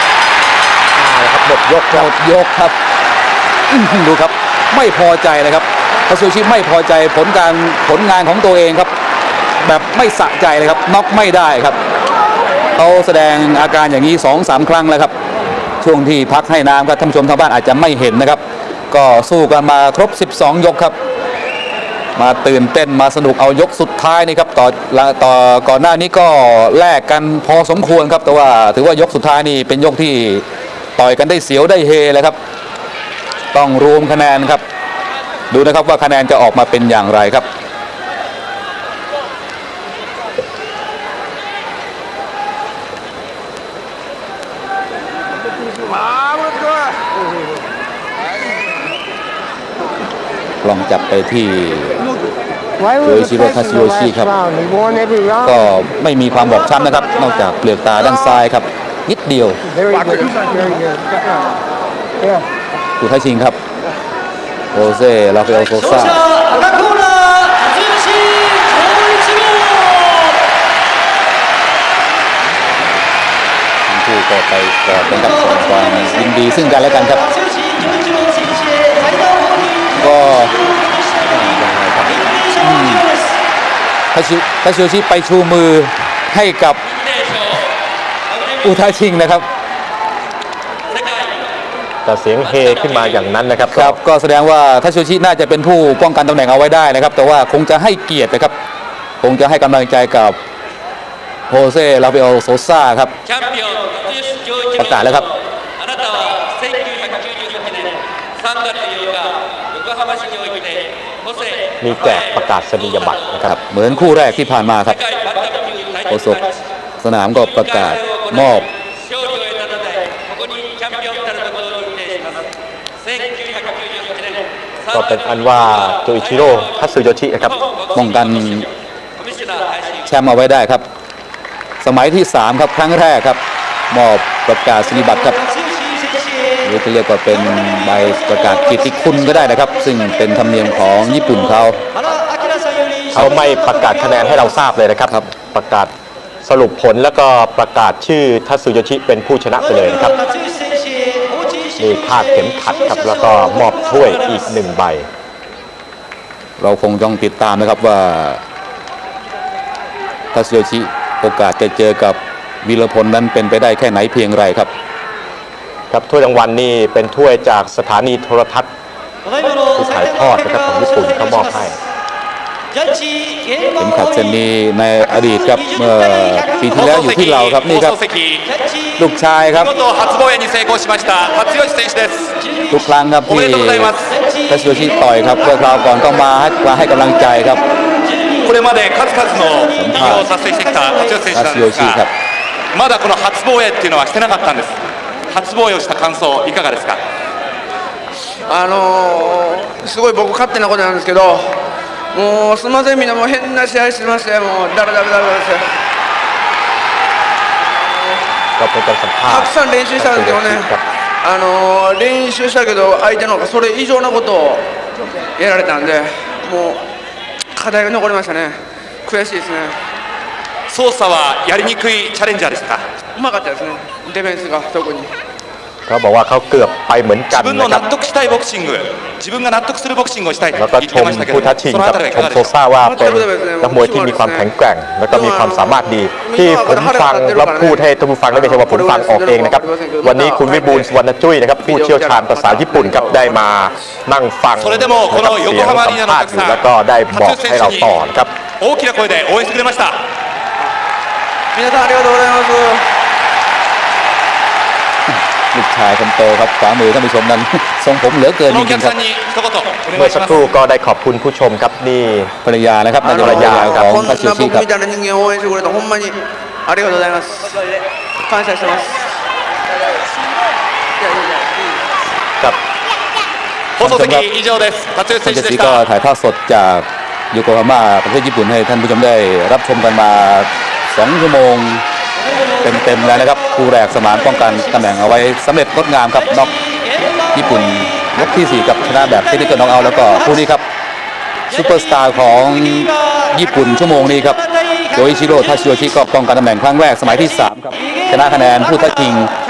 เอาละครับหมดยกหแล้วมดยกครับอื้อหือดูครับ ไม่พอใจเลยครับคาซูชิไม่พอใจผลการผลงานของตัวเองครับ แบบไม่สะใจเลยครับน็อกไม่ได้ครับเขาแสดงอาการอย่างนี้สองสามครั้งแล้วครับ ช่วงที่พักให้น้ำครับท่านผู้ชมทางบ้านอาจจะไม่เห็นนะครับ ก็สู้กันมาครบ 12 ยกครับ มาตื่นเต้นมาสนุกเอายกสุดท้ายนี่ครับต่อละต่อก่อนหน้านี้ก็แลกกันพอสมควรครับ แต่ว่าถือว่ายกสุดท้ายนี่เป็นยกที่ต่อยกันได้เสียวได้เฮเลยครับ ต้องรวมคะแนนครับ ดูนะครับว่าคะแนนจะออกมาเป็นอย่างไรครับ Vamos, ก ลองจับไปที่โยชิโรคาซิโยชิครับ ก็ไม่มีความบอบช้ำนะครับ นอกจากเปลือกตาด้านซ้ายครับ นิดเดียวคุณท้ายชิงครับโอเซ่ลาเฟลโซซาคู่ก็ไปกอดเป็นกับความยินดีซึ่งกันและกันครับ ก็ทังไงครัชทาชิโยชิไปชูมือให้กับอุทาชิงนะครับ แต่เสียงเฮขึ้นมาอย่างนั้นนะครับครับก็แสดงว่าทัชิโยชิน่าจะเป็นผู้ป้องกันตำแหน่งเอาไว้ได้นะครับ แต่ว่าคงจะให้เกียรตินะครับ คงจะให้กำลังใจกับโฮเซ่ลาเบลโซซ่าครับ ประกาศแล้วครับ มีแจกประกาศนียบัตรนะครับ เหมือนคู่แรกที่ผ่านมาครับโฆษกสนามก็ประกาศมอบก็เป็นอันว่าโจอิชิโร่คัตสึโยชิครับป้องกันแชมป์เอาไว้ได้ครับ สมัยที่ 3 ครับครั้งแรกครับ มอบประกาศนียบัตรครับ รือจะเรียกว่าเป็นใบประกาศกิติคุณก็ได้นะครับ ซึ่งเป็นธรรมเนียมของญี่ปุ่นเขาเขาไม่ประกาศคะแนนให้เราทราบเลยนะครับ ประกาศสรุปผลแล้วก็ประกาศชื่อทัตสุโยชิเป็นผู้ชนะไปเลยนะครับนี่คาดเข็มขัดครับแล้วก็มอบถ้วยอีกหนึ่งใบ เราคงต้องติดตามนะครับว่าทัตสุโยชิโอกาสจะเจอกับวีรพลนั้นเป็นไปได้แค่ไหนเพียงไรครับ ครับถ้วยรางวัลนี่เป็นถ้วยจากสถานีโทรทัศน์ที่ถ่ายทอดนะครับของญี่ปุ่นเขามอบให้เข็มขัดเส้นนี้ในอดีตครับเมื่อปีที่แล้วอยู่ที่เราครับนี่ครับ ลูกชายครับทุกครั้งครับที่ทัศโยชิต่อยครับเพื่อคราวก่อนต้องมาให้มาให้กำลังใจครับこれまで数々の偉業を達成してきた八代選手なんですがまだこの初防衛っていうのはしてなかったんです初防衛をした感想、いかがですか？あのー、すごい僕、勝手なことなんですけど、もうすみません、みんな、もう変な試合してましよ、もう、だらだらだらです。たくさん練習したんですけどね、あのー、練習したけど、相手の方がそれ以上のことをやられたんで、もう、課題が残りましたね、悔しいですね。操作はやりにくいチャレンジャーでしたか？うまかったですねディフェンスが特にเขาบอกว่าเขาเกือบไปเหมือนกันนะครับ得したいボクシング自分が納得するボクシングをしたいとแล้วก็言っชてมましたけどผู้ท้าชิงそのあกับたりはいชかมがโซですかซ่าว่าเป็นนักมวยที่มีความแข็งแกร่ง แล้วก็มีความสามารถดี ที่ผมฟังแล้วพูดให้ท่านผู้ฟังแล้ไม่ใช่ว่าผมฟังออกเองนะครับ วันนี้คุณวิบูลย์สุวรรณจุ้ยนะครับผู้เชี่ยวชาญภาษาญี่ปุ่นครับได้มานั่งฟังและครับเสียงสัมภาษณ์อยู่แล้วก็ได้บอกให้เราต่อนะครับ大きな声でอ援してくれました皆さんありがとうございます ชายคนโตครับขวามือท่านผู้ชมนั้นทรงผมเหลือเกินจริงครับเมื่อสักครู่ก็ได้ขอบคุณผู้ชมครับนี่ภรรยานะครับภรรยาของคาชิชิครับありがとうございます感謝してますครับ放送席以ก็ถ่ายทอดสดจากโยโกฮาม่าประเทศญี่ปุ่นให้ท่านผู้ชมได้รับชมกันมา2ชั่วโมง เต็มๆแล้วนะครับคู่แรกสมานป้องกันตำแหน่งเอาไว้สำเร็จงดงามครับน็อกญี่ปุ่นยกที่ 4 กับชนะแบบเทคนิคน็อกเอาแล้วก็คู่นี้ครับซูเปอร์สตาร์ของญี่ปุ่นชั่วโมงนี้ครับโดยชิโร่ทาชิโยชิก็ป้องกันตำแหน่งครั้งแรกสมัยที่ 3 ครับ ชนะคะแนนผู้ท้าชิง